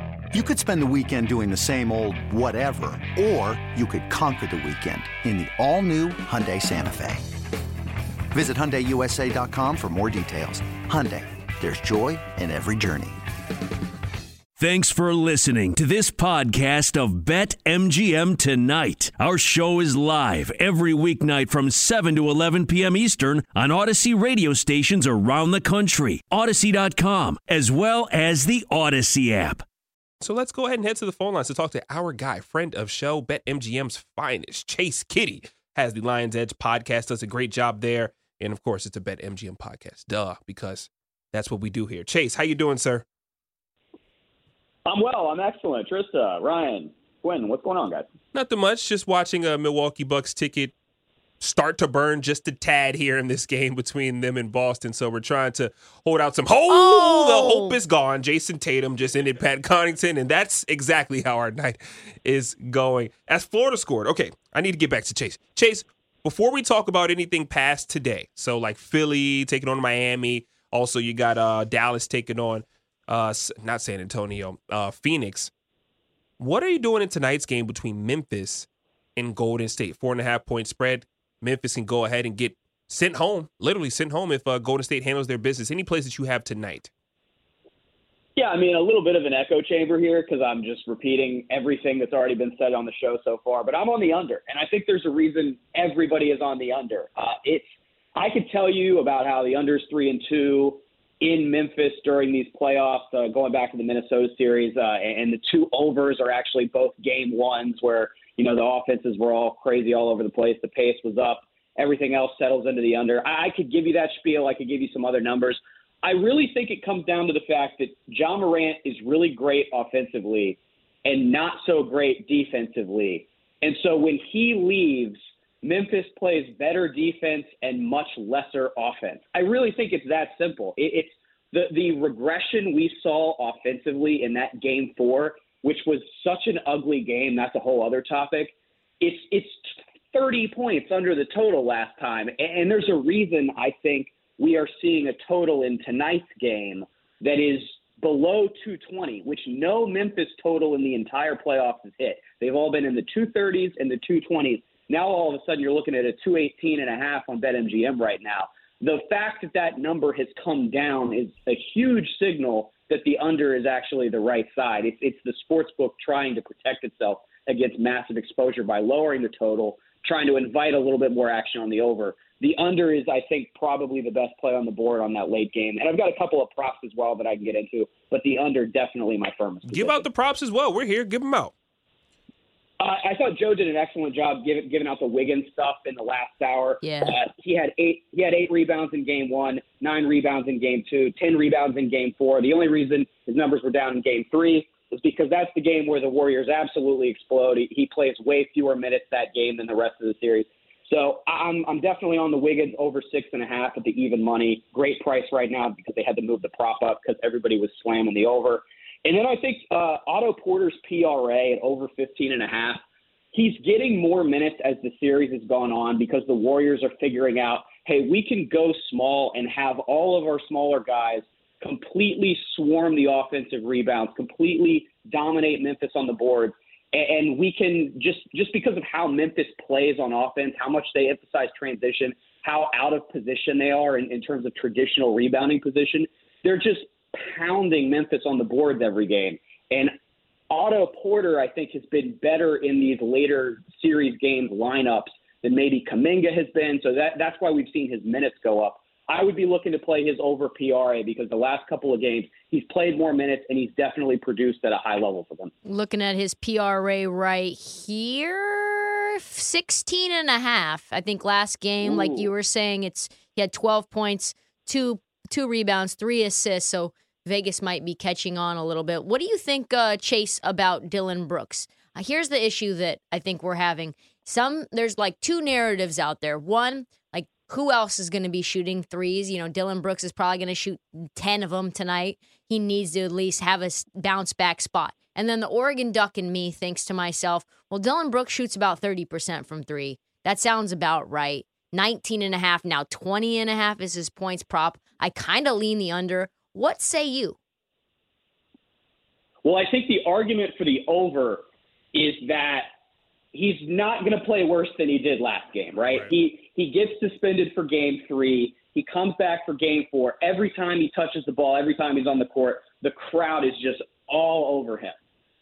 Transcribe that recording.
You could spend the weekend doing the same old whatever, or you could conquer the weekend in the all-new Hyundai Santa Fe. Visit HyundaiUSA.com for more details. Hyundai, there's joy in every journey. Thanks for listening to this podcast of Bet MGM Tonight. Our show is live every weeknight from 7 to 11 p.m. Eastern on Audacy radio stations around the country, Audacy.com, as well as the Audacy app. So let's go ahead and head to the phone lines to talk to our guy, friend of show, Bet MGM's finest, Chase Kiddy, has the Lions Edge podcast, does a great job there. And of course, it's a Bet MGM podcast. Duh, because that's what we do here. Chase, how you doing, sir? I'm well. I'm excellent. Trista, Ryan, Quinn, what's going on, guys? Nothing much. Just watching a Milwaukee Bucks ticket start to burn just a tad here in this game between them and Boston. So we're trying to hold out some hope. Oh, the hope is gone. Jayson Tatum just ended Pat Connaughton, and that's exactly how our night is going. As Florida scored, okay, I need to get back to Chase. Chase, before we talk about anything past today, so like Philly taking on Miami, also you got uh, Dallas taking on uh, not San Antonio, uh, Phoenix. What are you doing in tonight's game between Memphis and Golden State? Four and a half point spread. Memphis can go ahead and get sent home, literally sent home if uh, Golden State handles their business. Any place that you have tonight? Yeah, I mean, a little bit of an echo chamber here because I'm just repeating everything that's already been said on the show so far. But I'm on the under, and I think there's a reason everybody is on the under. Uh, it's I could tell you about how the under's three and two in Memphis during these playoffs, uh, going back to the Minnesota series, uh, and the two overs are actually both game ones where you know the offenses were all crazy all over the place. The pace was up. Everything else settles into the under. I, I could give you that spiel. I could give you some other numbers. I really think it comes down to the fact that Ja Morant is really great offensively and not so great defensively. And so when he leaves, Memphis plays better defense and much lesser offense. I really think it's that simple. It, it's the the regression we saw offensively in that game four, which was such an ugly game. That's a whole other topic. It's it's 30 points under the total last time, and there's a reason I think we are seeing a total in tonight's game that is below 220, which no Memphis total in the entire playoffs has hit. They've all been in the 230s and the 220s. Now all of a sudden you're looking at a 218 and a half on BetMGM right now. The fact that that number has come down is a huge signal that the under is actually the right side. It's, it's the sports book trying to protect itself against massive exposure by lowering the total, trying to invite a little bit more action on the over. The under is, I think, probably the best play on the board on that late game. And I've got a couple of props as well that I can get into, but the under definitely my firmest. Give out the props as well. We're here. Give them out. Uh, I thought Joe did an excellent job giving giving out the Wiggins stuff in the last hour. Yeah. Uh, he had eight he had eight rebounds in game one, nine rebounds in game two, ten rebounds in game four. The only reason his numbers were down in game three is because that's the game where the Warriors absolutely explode. He, he plays way fewer minutes that game than the rest of the series. So I'm I'm definitely on the Wiggins over six and a half at the even money. Great price right now because they had to move the prop up because everybody was slamming the over. And then I think uh, Otto Porter's PRA at over 15 and a half. He's getting more minutes as the series has gone on because the Warriors are figuring out, hey, we can go small and have all of our smaller guys completely swarm the offensive rebounds, completely dominate Memphis on the boards. And we can just just because of how Memphis plays on offense, how much they emphasize transition, how out of position they are in, in terms of traditional rebounding position, they're just pounding Memphis on the boards every game. And Otto Porter, I think, has been better in these later series games lineups than maybe Kuminga has been. So that that's why we've seen his minutes go up. I would be looking to play his over PRA because the last couple of games he's played more minutes and he's definitely produced at a high level for them. Looking at his PRA right here, 16 and a half. I think last game, Ooh. like you were saying, it's he had 12 points, two two rebounds, three assists. So Vegas might be catching on a little bit. What do you think, uh, Chase, about Dillon Brooks? Uh, here's the issue that I think we're having. Some there's like two narratives out there. One, like who else is going to be shooting threes? You know, Dillon Brooks is probably going to shoot 10 of them tonight. He needs to at least have a bounce back spot. And then the Oregon Duck in me thinks to myself, well, Dillon Brooks shoots about 30% from three. That sounds about right. 19 and a half, now 20 and a half is his points prop. I kind of lean the under. What say you? Well, I think the argument for the over is that he's not going to play worse than he did last game, right? right? He he gets suspended for game 3. He comes back for game 4. Every time he touches the ball, every time he's on the court, the crowd is just all over him.